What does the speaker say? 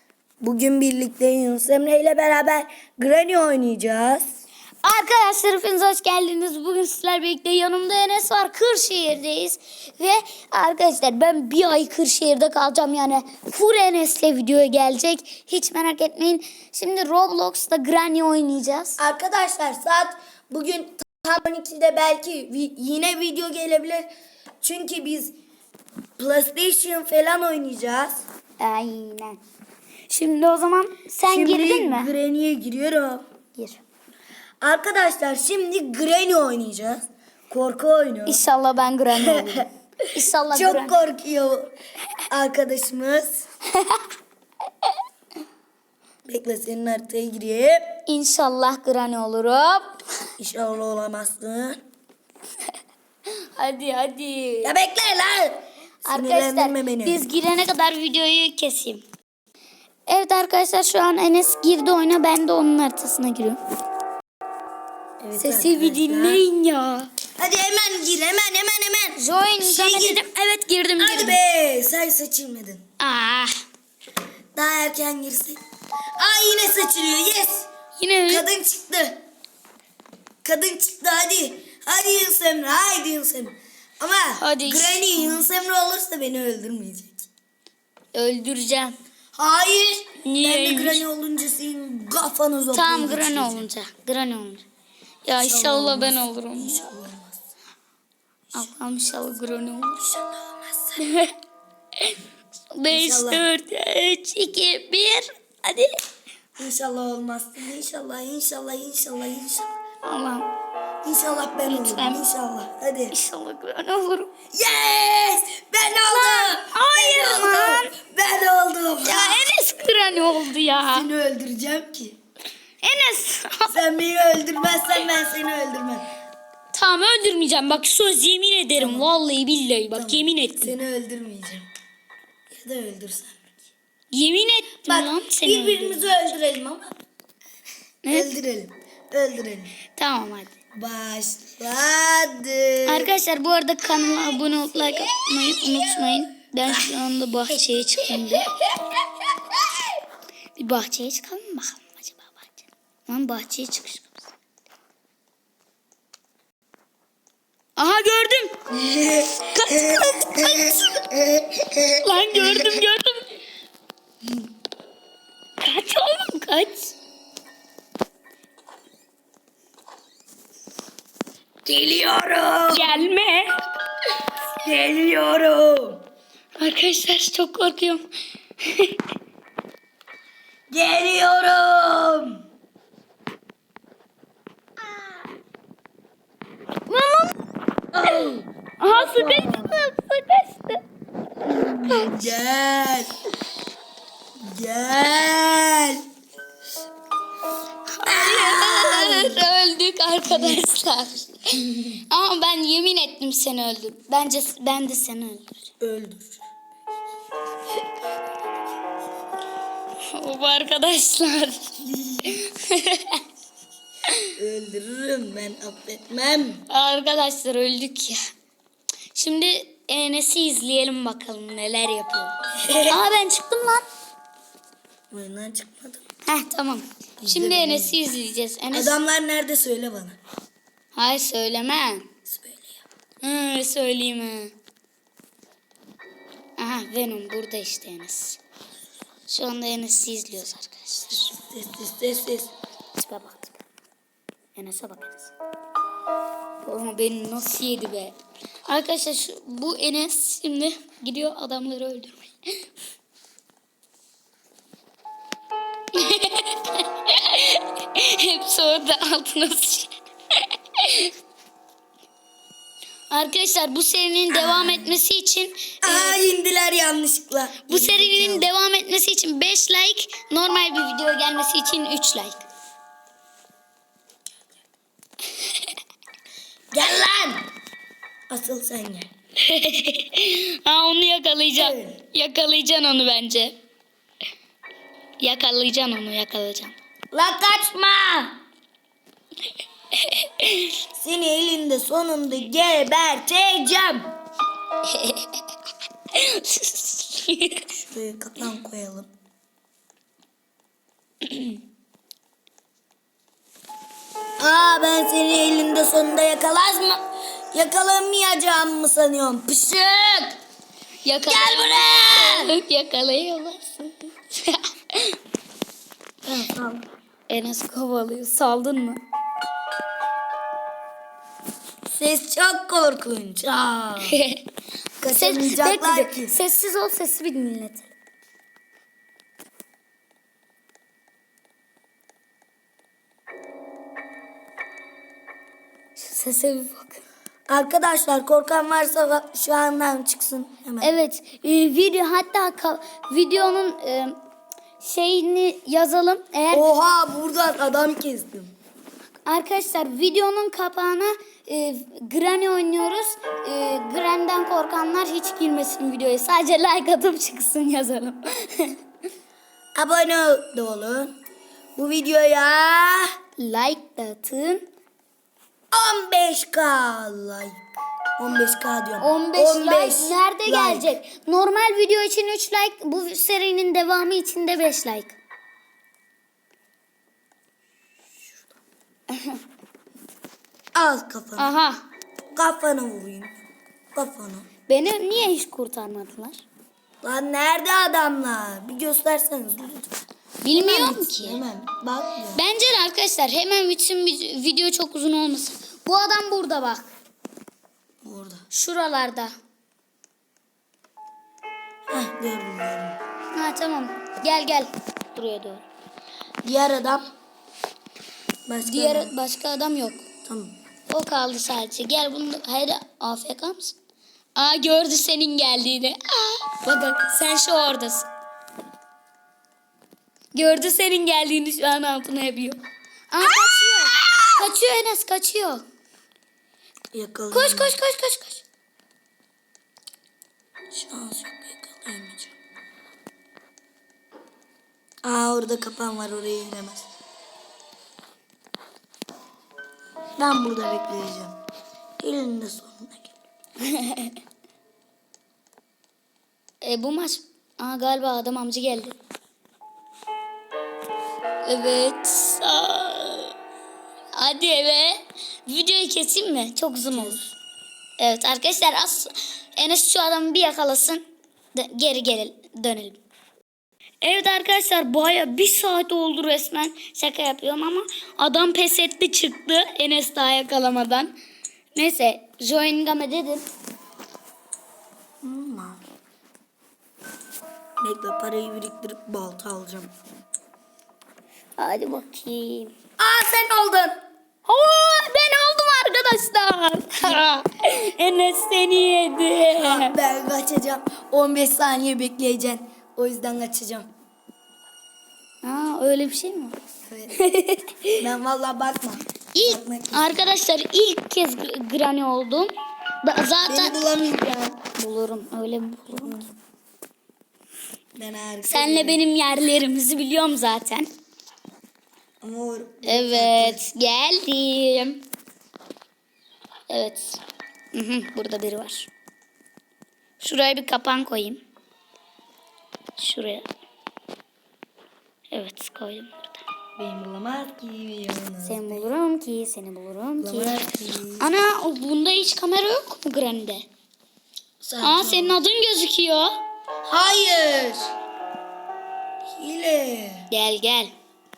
Bugün birlikte Yunus Emre ile beraber Granny oynayacağız. Arkadaşlar hepiniz hoş geldiniz. Bugün sizler birlikte yanımda Enes var. Kırşehir'deyiz. Ve arkadaşlar ben bir ay Kırşehir'de kalacağım. Yani full Enes'le videoya gelecek. Hiç merak etmeyin. Şimdi Roblox'ta Granny oynayacağız. Arkadaşlar saat bugün tam 12'de belki yine video gelebilir. Çünkü biz PlayStation falan oynayacağız. Aynen. Şimdi o zaman sen Şimdi girdin mi? Granny'e giriyorum. Gir. Arkadaşlar şimdi Granny oynayacağız. Korku oyunu. İnşallah ben Granny olurum. İnşallah Çok Granny. korkuyor arkadaşımız. Bekle senin haritaya gireyim. İnşallah Granny olurum. İnşallah olamazsın. Hadi hadi. Ya bekle lan. Arkadaşlar beni. biz girene kadar videoyu keseyim. Evet arkadaşlar şu an Enes girdi oyuna ben de onun haritasına giriyorum. Evet Sesi bir dinleyin ya. Hadi hemen gir hemen hemen hemen. Join Şey gir. dedim. Evet girdim Hadi girdim. be sen seçilmedin. Ah, Daha erken girsin. Aa yine seçiliyor yes. yine mi? Kadın çıktı. Kadın çıktı hadi. Hadi Yunus Emre haydi Yunus Emre. Ama Hadi. Granny Yunus Emre olursa beni öldürmeyecek. öldüreceğim. Hayır. Ben de? Granny olunca senin kafanı zoplayı Tam Granny olunca. Granny olunca. Ya inşallah ben olurum. İnşallah olmaz. Allah'ım inşallah Granny olur. İnşallah olmaz. 5, İnşallah. 4, 3, 2, 1. Hadi. İnşallah olmaz. İnşallah, inşallah, inşallah, inşallah. Allah'ım İnşallah ben olurum. Lütfen. İnşallah. Hadi. inşallah Granny olurum. Yes! Ben oldum. hayır ben oldum. lan. Ben oldum. Ya Enes Granny oldu ya. Seni öldüreceğim ki. Enes. Sen beni öldürmezsen ben seni öldürmem. tamam öldürmeyeceğim. Bak söz yemin ederim. Vallahi billahi bak yemin ettim. Seni öldürmeyeceğim. Ya da öldürsen. Yemin ettim Bak lan seni. birbirimizi öldürelim ama. Ne? Öldürelim. Öldürelim. Tamam hadi. Başladı. Arkadaşlar bu arada kanala abone olup like atmayı unutmayın. Ben şu anda bahçeye çıktım bir. Bir bahçeye çıkalım mı bakalım acaba bahçe. Lan bahçeye çıkış kapısı. Aha gördüm. Kaç kaç kaç. Lan gördüm gördüm. Kaç oğlum kaç. Geliyorum. Gelme. Geliyorum. Arkadaşlar çok korkuyorum. Geliyorum. Aha sıkıştı sıkıştı. Gel. Gel. Hayır, öldük arkadaşlar. Ama ben yemin ettim seni öldür. Bence ben de seni öldüreceğim. Öldür. Of arkadaşlar. Öldürürüm ben affetmem. arkadaşlar öldük ya. Şimdi Enes'i izleyelim bakalım neler yapıyor. Aa ben çıktım lan. Oyundan çıkmadım. Heh tamam. Şimdi Enes'i izleyeceğiz. Enes... Adamlar nerede söyle bana. Hayır söyleme. Söyle ya. Hı, söyleyeyim ha. Aha Venom burada işte Enes. Şu anda Enes'i izliyoruz arkadaşlar. Ses ses ses ses. Tipe bak tipe. Enes'e bak Enes. Oğlum beni nasıl yedi be. Arkadaşlar şu, bu Enes şimdi gidiyor adamları öldürmeye. Hepsi orada altına. Arkadaşlar bu serinin devam etmesi için Aa indiler yanlışlıkla. bu serinin devam etmesi için 5 like, normal bir video gelmesi için 3 like. Gel lan. Asıl sen gel. ha onu yakalayacaksın. Evet. Yakalayacaksın onu bence. Yakalayacaksın onu yakalayacaksın. La kaçma. Seni elinde sonunda geberteceğim. Şuraya kapan koyalım. Aa ben seni elinde sonunda yakalar mı? Yakalamayacağım mı sanıyorum? Pışık! Yakala Gel buraya! Yakalayamazsın. Tamam. Enes kovalıyor. Saldın mı? Ses çok korkunç. Aa. Ses, bekle, ki. Sessiz ol sesi bir dinlet. Şu sese bir bak. Arkadaşlar korkan varsa şu andan çıksın hemen. Evet e, video hatta videonun e, şeyini yazalım. Eğer Oha buradan adam kestim. arkadaşlar videonun kapağına e, Granny oynuyoruz. E, Granny'den korkanlar hiç girmesin videoya. Sadece like atıp çıksın yazalım. Abone de olun. Bu videoya like atın. 15k like. 15k diyorum. 15, like nerede like. gelecek? Normal video için 3 like, bu serinin devamı için de 5 like. Al kafanı. Aha. Kafana vurayım. Kafana. Beni niye hiç kurtarmadılar? Lan nerede adamlar? Bir gösterseniz lütfen. Bilmiyorum Hemen, ki. Hemen bak. Bence arkadaşlar hemen bütün vi- video çok uzun olmasın. Bu adam burada bak. Burada. Şuralarda. Heh gördüm gördüm. Ha tamam. Gel gel. Buraya doğru. Diğer adam. Başka Diğer adam. başka adam yok. Tamam. O kaldı sadece. Gel bunu. Haydi AFK mısın? Aa gördü senin geldiğini. Aa, bak sen şu oradasın. Gördü senin geldiğini şu an altına yapıyor. Aa kaçıyor. Kaçıyor Enes kaçıyor. Yakalayın. Koş koş koş koş koş. Şans yok yakalayamayacağım. Aa orada kapan var oraya giremez. Ben burada bekleyeceğim. Elinde sonuna gel. E, bu maç Aa, galiba adam amca geldi. Evet. Aa. Hadi eve. Videoyu keseyim mi? Çok uzun olur. Evet arkadaşlar az Enes şu adamı bir yakalasın. Geri gel dönelim. Evet arkadaşlar baya bir saat oldu resmen. Şaka yapıyorum ama adam pes etti çıktı Enes daha yakalamadan. Neyse join game dedim. Ama. Bekle parayı biriktirip balta alacağım. Hadi bakayım. Aa sen oldun. Oo, ben oldum arkadaşlar. Enes seni yedi. Ben kaçacağım. 15 saniye bekleyeceksin. O yüzden kaçacağım. Aa, öyle bir şey mi? Evet. ben vallahi bakma. İlk arkadaşlar ilk kez gr- Granny oldum. Da- Beni zaten bulamayacaksın. bulurum öyle bulurum. ki. Ben harika. Senle benim yerlerimizi biliyorum zaten. Ama o- Evet geldim. Evet. Burada biri var. Şuraya bir kapan koyayım. Şuraya. Evet koydum burada. Beni bulamaz ki. Seni bulurum ki, seni bulurum ki. Bulamaz ki. Ana o- bunda hiç kamera yok mu Granny'de? Sen Aa senin adın gözüküyor. Hayır. Hile. Gel gel.